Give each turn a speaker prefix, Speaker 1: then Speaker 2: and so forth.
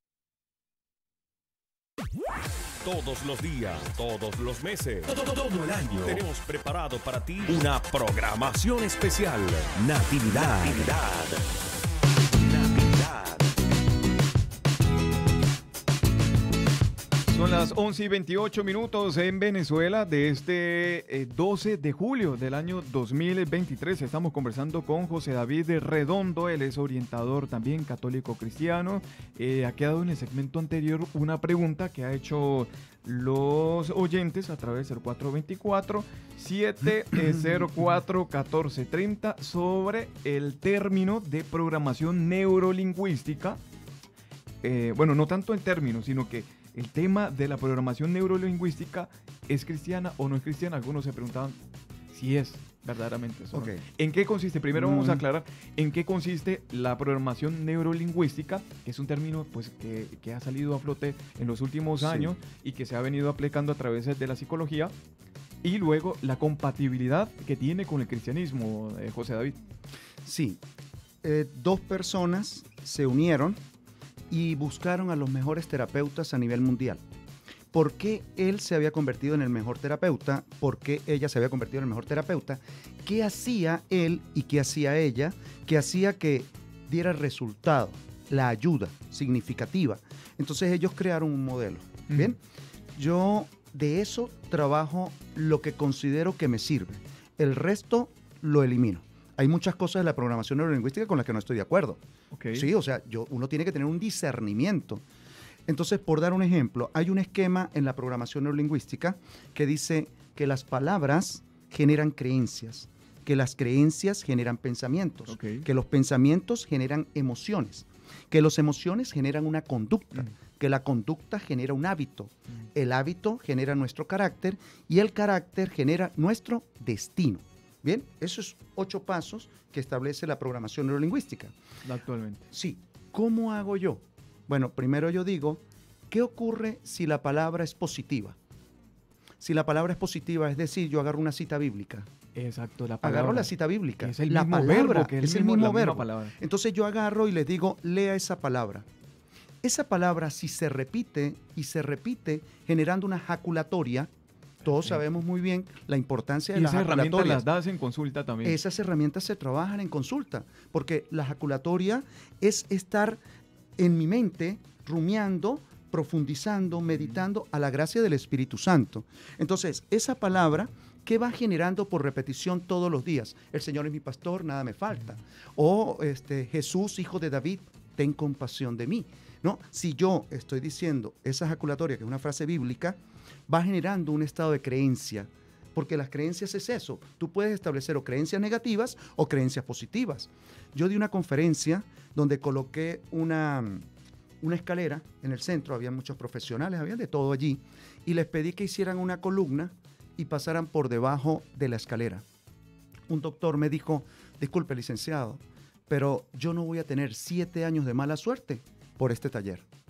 Speaker 1: Todos los días, todos los meses, todo, el año. Tenemos preparado para ti una programación especial. Natividad. Natividad.
Speaker 2: Son las 11 y 28 minutos en Venezuela de este 12 eh, de julio del año 2023. Estamos conversando con José David Redondo, él es orientador también católico cristiano. Eh, ha quedado en el segmento anterior una pregunta que ha hecho los oyentes a través del 424 704 1430 sobre el término de programación neurolingüística. Eh, bueno, no tanto en términos, sino que el tema de la programación neurolingüística es cristiana o no es cristiana. Algunos se preguntaban si es verdaderamente eso. ¿En qué consiste? Primero vamos a mm. aclarar en qué consiste la programación neurolingüística, que es un término pues, que, ha salido a flote en los últimos años y que se ha venido aplicando a través de la psicología. Y luego la compatibilidad que tiene con el cristianismo, eh, José David.
Speaker 3: Sí, eh, dos personas se unieron y buscaron a los mejores terapeutas a nivel mundial. ¿Por qué él se había convertido en el mejor terapeuta? ¿Por qué ella se había convertido en el mejor terapeuta? ¿Qué hacía él y qué hacía ella? ¿Qué hacía que diera resultado, la ayuda significativa? Entonces ellos crearon un modelo. Bien, yo de eso trabajo lo que considero que me sirve. El resto lo elimino. Hay muchas cosas de la programación neurolingüística con las que no estoy de acuerdo. Sí, o sea, yo, uno tiene que tener un discernimiento. Entonces, por dar un ejemplo, hay un esquema en la programación neurolingüística que dice que las palabras generan creencias, que las creencias generan pensamientos, que los pensamientos generan emociones, que las emociones generan una conducta, mm. que la conducta genera un hábito, mm. el hábito genera nuestro carácter y el carácter genera nuestro destino. Bien, esos ocho pasos que establece la programación neurolingüística.
Speaker 2: Actualmente.
Speaker 3: Sí. ¿Cómo hago yo? Bueno, primero yo digo, ¿qué ocurre si la palabra es positiva? Si la palabra es positiva, es decir, yo agarro una cita bíblica.
Speaker 2: Exacto,
Speaker 3: la palabra. Agarro la cita bíblica.
Speaker 2: Es el
Speaker 3: la
Speaker 2: mismo verbo, que
Speaker 3: es, el mismo, verbo. Entonces yo agarro y les digo, lea esa palabra. Esa palabra, si se repite y se repite generando una jaculatoria, todos sabemos muy bien la importancia de las herramientas
Speaker 2: las das en consulta también.
Speaker 3: Esas herramientas se trabajan en consulta, porque la jaculatoria es estar en mi mente rumiando, profundizando, meditando a la gracia del Espíritu Santo. Entonces, esa palabra ¿qué va generando por repetición todos los días? El Señor es mi pastor, nada me falta. O este, Jesús, hijo de David, ten compasión de mí. ¿No? Si yo estoy diciendo esa jaculatoria, que es una frase bíblica, va generando un estado de creencia, porque las creencias es eso. Tú puedes establecer o creencias negativas o creencias positivas. Yo di una conferencia donde coloqué una, una escalera en el centro, había muchos profesionales, había de todo allí, y les pedí que hicieran una columna y pasaran por debajo de la escalera. Un doctor me dijo, disculpe licenciado, pero yo no voy a tener siete años de mala suerte por este taller.